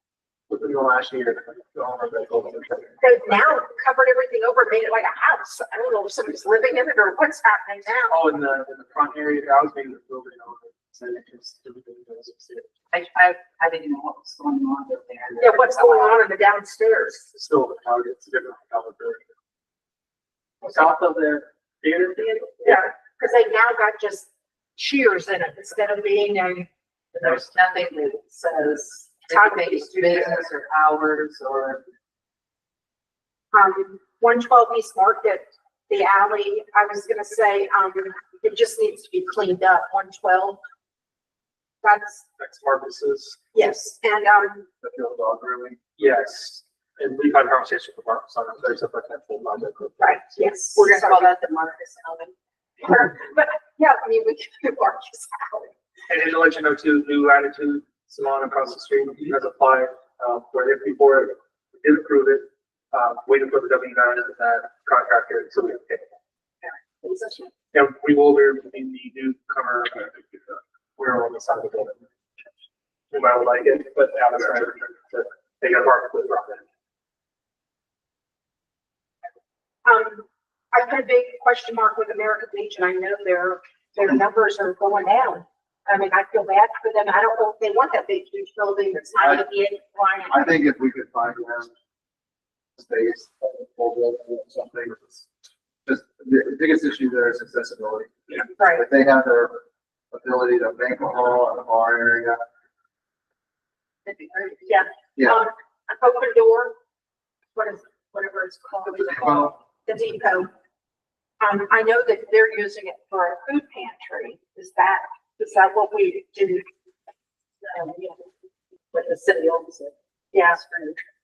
within the last year. Oh, all of that goes into it. They've now covered everything over, and made it like a house. I don't know if somebody's living in it or what's happening now. All in the, in the front area, I was being building on it. So it just- I, I, I didn't know what was going on over there. Yeah, what's going on in the downstairs? It's Still, a target, it's a different color. South of the theater. Yeah, because they now got just Cheers in it instead of being a, There's nothing that says Talk to it's you. business or hours or. um, one twelve East Market, the alley. I was gonna say, um, it just needs to be cleaned up, one twelve. That's, Next purposes, yes, and, um, the field dog grooming. Yes, and we've had a conversation with Mark, so I'm very separate from that project. right, yes. We're gonna call that the Marcus Alvin. But, yeah, I mean, we could do Marcus Alley. And and to let you know too, New Attitude Salon across the street, he has applied, uh, for it before, it did approve it. Uh, waiting for the W nine and that contractor, so we can pay. And we will be in the new cover, uh, we're on the side of the building. We might like it, but out of our, they got marked with rock. Um, I put a big question mark with American Legion. I know their, their numbers are going down. I mean, I feel bad for them. I don't know if they want that big huge building that's not gonna be in compliance. I think if we could find around space, or something, just the biggest issue there is accessibility. Right, If they have their ability to bank a hall in a bar area, That'd be great. yeah. Yeah. Um, an Open door, what is, whatever it's called, well, the depot. Um, I know that they're using it for a food pantry. Is that, is that what we do? Um, But the city owns it. Yeah.